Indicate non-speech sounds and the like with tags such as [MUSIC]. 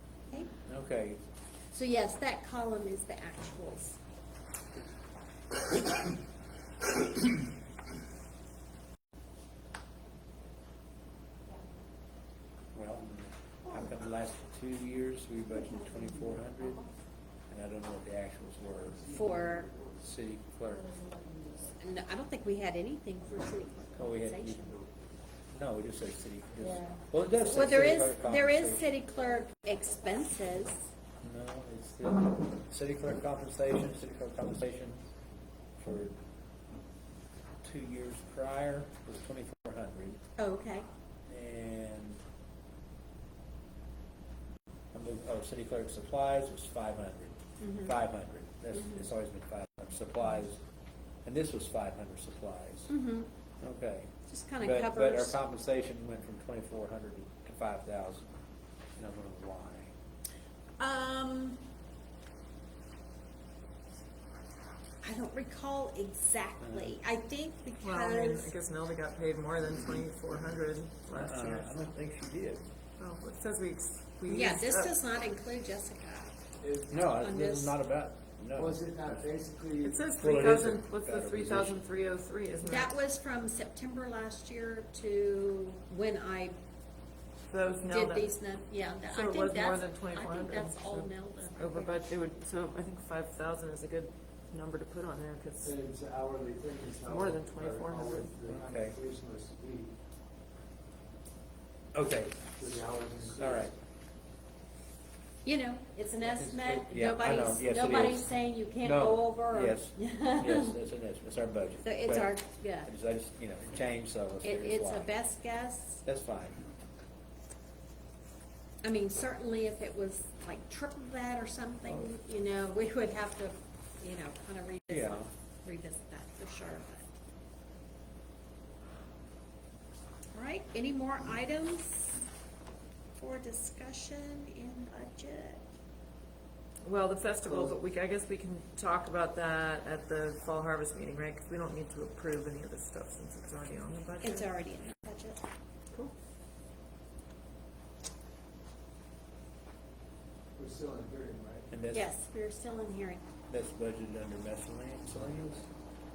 Okay? okay. So yes, that column is the actuals. Well, how come the last two years we budgeted twenty-four hundred? And I don't know what the actuals were. For, City clerk, no, I don't think we had anything for city oh, we had, compensation. no, it just says city. just- Yeah. Well, it does say Well, there city is, clerk there is compensation. city clerk expenses. No, it's still, city clerk compensation, city clerk compensation for two years prior was twenty-four hundred, Oh, Okay, and I moved, oh, city clerk supplies was five Mm-hmm. hundred, five hundred, that's, it's always been five hundred, supplies, and this was five hundred supplies, mm-hmm, okay. just kind of But- But our covers. compensation went from twenty-four hundred to five thousand, and I don't know why. Um, I don't recall exactly. Mm-hmm. I think Well, I mean, I because, guess Melda got paid more than twenty-four hundred last Uh-uh, year. I don't think she did. Well, it says we, ex- we. yeah, used this up- does not include Jessica. It- No, On this is this- not about, no. Was it not basically? It says Well, three it is thousand, a what's the better three thousand three oh three, isn't it? That was from September last year to when I Those did Nelda, these, num- yeah, that- So I it was think more that's, than I think 2,400, that's all so Nelda. over budget, it would, so I think five thousand is a good number to put on there, cause, It's an hourly thing. it's how- More than 2,400. The Okay. compensation was to be, Okay, to the hours. increased. all right. You know, it's an estimate, Yeah, I know. nobody's, Yes, it nobody's is. saying you can't No. go over. or- [LAUGHS] Yes, yes, that's an issue, it's our budget. So it's But our, yeah, I just- I just, you know, it changed, so it's, it, it's it's a why. best guess. That's fine. I mean, certainly if it was like triple that or something, Oh. you know, we would have to, you know, kind of revisit, Yeah. revisit that for sure. but- All right, any more items for discussion in budget? well, the festival, Well- but we, I guess we can talk about that at the fall harvest meeting, right? Cause we don't need to approve any of this stuff since it's already on the budget. It's already in the budget. Cool. We're still in hearing, right? And that's, Yes, we're still in hearing. that's budgeted under miscellaneous,